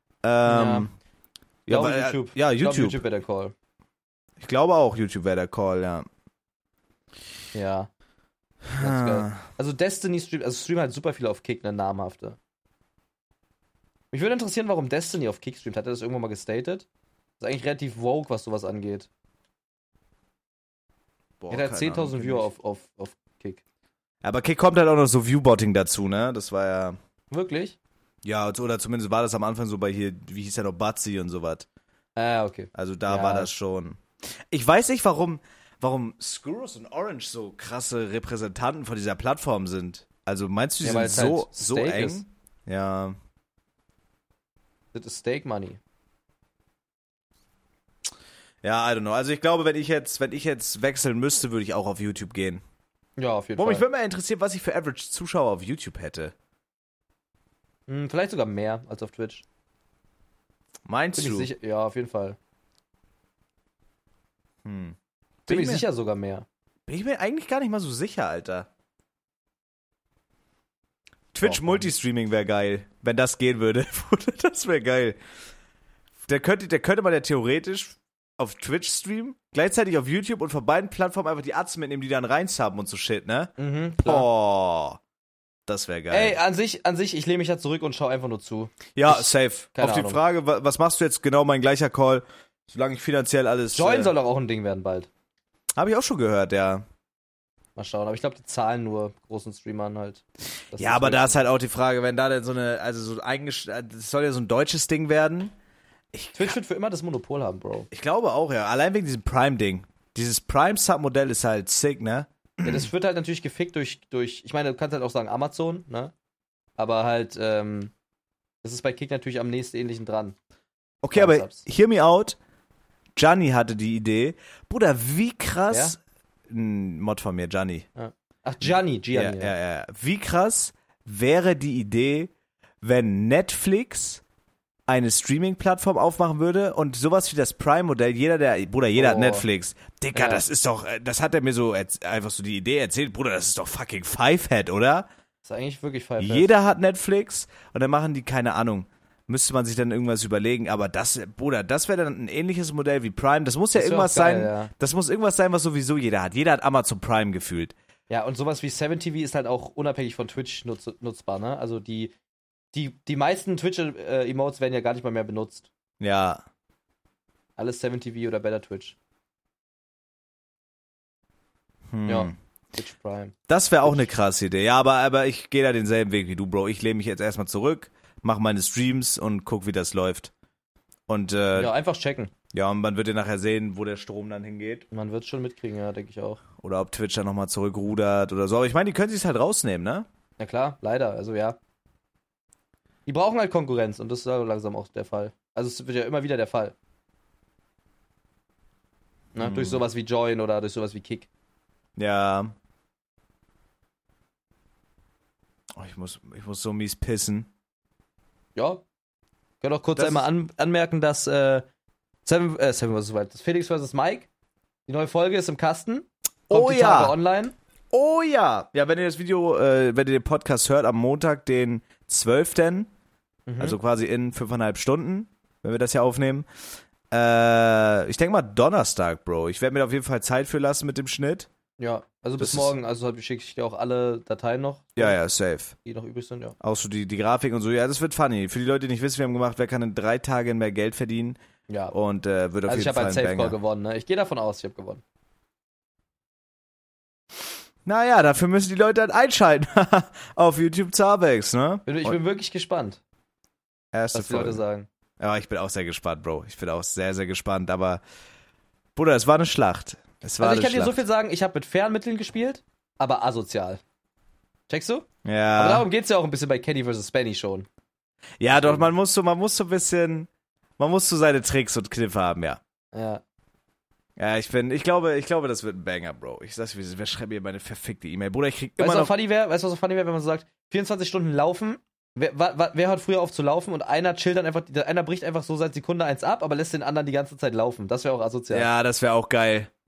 Ähm, Ich glaube, aber, äh, YouTube. ja, Ich glaube, YouTube. YouTube wäre der Call. Ich glaube auch, YouTube wäre der Call, ja. Ja. Hm. Ganz Ah. geil. Also Destiny streamt, also streamt halt super viel auf Kick, eine namhafte. Mich würde interessieren, warum Destiny auf Kick streamt. Hat er das irgendwann mal gestated? Ist eigentlich relativ vogue, was sowas angeht. Boah, er hat keine halt 10.000 Ahnung. Viewer auf, auf, auf Kick. Aber Kick kommt halt auch noch so Viewbotting dazu, ne? Das war ja. Wirklich? Ja, oder zumindest war das am Anfang so bei hier, wie hieß er noch, Batzi und sowas. Ah, okay. Also da Ja. war das schon. Ich weiß nicht, warum, warum Skurrus und Orange so krasse Repräsentanten von dieser Plattform sind. Also meinst du, die Ja, weil sind es so, halt so Steak eng? ist. Ja. Das ist Stake Money. Ja, I don't know. Also ich glaube, wenn ich jetzt, wenn ich jetzt wechseln müsste, würde ich auch auf YouTube gehen. Ja, auf jeden Warum, ich Fall. würde mal interessieren, was ich für Average Zuschauer auf YouTube hätte. Hm, vielleicht sogar mehr als auf Twitch. Meinst Bin ich du? sicher. Ja, auf jeden Fall. Hm. Bin Bin ich ich mir- sicher sogar mehr. Bin ich mir eigentlich gar nicht mal so sicher, Alter. Twitch Doch, Mann. Multistreaming wäre geil, wenn das gehen würde. Bruder, das wäre geil. Da könnte, da könnte man ja theoretisch auf Twitch streamen, gleichzeitig auf YouTube und von beiden Plattformen einfach die Atzen mitnehmen, die dann reinzappen und so shit, ne? Mhm, Boah. Das wäre geil. Ey, an sich, an sich, ich lehne mich da zurück und schaue einfach nur zu. ja, ich- safe. keine Auf die Ahnung. Frage, wa- was machst du jetzt genau mein gleicher Call, solange ich finanziell alles. Join äh, soll doch auch ein Ding werden bald. Habe ich auch schon gehört, ja. Mal schauen. Aber ich glaube, die zahlen nur großen Streamern halt. Das Ja, aber da ist halt auch die Frage, wenn da denn so eine, also so eingesch, das soll ja so ein deutsches Ding werden. Twitch wird für immer das Monopol haben, Bro. Ich glaube auch, ja. Allein wegen diesem Prime-Ding. Dieses Prime-Sub-Modell ist halt sick, ne? Ja, das wird halt natürlich gefickt durch, durch, ich meine, du kannst halt auch sagen Amazon, ne? Aber halt, ähm, das ist bei Kick natürlich am nächsten ähnlichen dran. Okay, Prime aber Subs. hear me out. Gianni hatte die Idee. Bruder, wie krass. Ein Mod von mir, Gianni. Ach, Gianni, Ja, Gianni. ja, ja, ja. Wie krass wäre die Idee, wenn Netflix eine Streaming-Plattform aufmachen würde und sowas wie das Prime-Modell, jeder der, Bruder, jeder hat Oh. Netflix. Digga, Ja. das ist doch, äh, das hat er mir so erz- einfach so die Idee erzählt, Bruder, das ist doch fucking Fivehead, oder? Ist eigentlich wirklich Five Jeder hat Netflix und dann machen die keine Ahnung. Müsste man sich dann irgendwas überlegen, aber das, Bruder, das wäre dann ein ähnliches Modell wie Prime. Das muss ja Das wär auch irgendwas geil, sein, ja. das muss irgendwas sein, was sowieso jeder hat. Jeder hat Amazon Prime gefühlt. Ja, und sowas wie 7TV ist halt auch unabhängig von Twitch nutz, nutzbar, ne? Also die, die, die meisten Twitch-Emotes werden ja gar nicht mal mehr benutzt. Ja, Alles 7TV oder Better Twitch. hm. Ja. Twitch Prime. Das wäre auch eine krasse Idee. Ja, aber, aber ich gehe da denselben Weg wie du, Bro. Ich lehne mich jetzt erstmal zurück, mache meine Streams und guck, wie das läuft. Und äh, Ja, ja. einfach checken. und man wird ja nachher sehen, wo der Strom dann hingeht. Man wird schon mitkriegen, ja, denke ich auch. Oder ob Twitch dann nochmal zurückrudert oder so. Aber ich meine, die können sich halt rausnehmen, ne? Na klar, leider, also ja. Die brauchen halt Konkurrenz und das ist halt langsam auch der Fall. Also es wird ja immer wieder der Fall. Ne? Hm. Durch sowas wie Join oder durch sowas wie Kick. Ja. Oh, ich, muss, ich muss so mies pissen. Ja. Ich kann auch kurz Das einmal ist- an, anmerken, dass äh, Seven, äh, Seven vs. Wild. Das Felix vs. Mike. Die neue Folge ist im Kasten. Kommt Oh die Tage ja. online. Oh ja. Ja, wenn ihr das Video, äh, wenn ihr den Podcast hört am Montag, den 12. Mhm. Also quasi in fünfeinhalb Stunden, wenn wir das hier aufnehmen. Äh, ich denke mal Donnerstag, Bro. Ich werde mir da auf jeden Fall Zeit für lassen mit dem Schnitt. ja, also das bis ist- morgen. Also schicke ich dir auch alle Dateien noch, Ja, ja, safe. die noch übrig sind, ja. Auch so die, die Grafik und so. Ja, das wird funny. Für die Leute, die nicht wissen, wir haben gemacht, wer kann in drei Tagen mehr Geld verdienen Ja. und äh, wird auf also ich jeden habe Fall ein ein Safe Call Banger. gewonnen, ne? Ich gehe davon aus, ich habe gewonnen. Naja, dafür müssen die Leute halt einschalten. auf YouTube Zabex, ne? Bin, ich Und bin wirklich gespannt, erste was die Leute Folge. sagen. Ja, ich bin auch sehr gespannt, Bro. Ich bin auch sehr, sehr gespannt. Aber, Bruder, es war eine Schlacht. Es war Also ich kann eine dir so Schlacht. viel sagen, ich habe mit Fernmitteln gespielt, aber asozial. Checkst du? ja. Aber darum geht's ja auch ein bisschen bei Kenny vs. Benny schon. Ja, doch, man muss so, man muss so ein bisschen, man muss so seine Tricks und Kniffe haben, ja. Ja. Ja, ich bin, ich glaube, ich glaube, das wird ein Banger, Bro. Ich sag's, dir, wer schreibt mir meine verfickte E-Mail? Bruder, ich krieg Weißt immer du, was noch. funny wäre? Weißt du, was so funny wäre, wenn man so sagt, 24 Stunden laufen, wer, wa, wa, wer hört früher auf zu laufen und einer chillt dann einfach, einer bricht einfach so seit Sekunde eins ab, aber lässt den anderen die ganze Zeit laufen. Das wäre auch asozial. Ja, das wäre auch geil.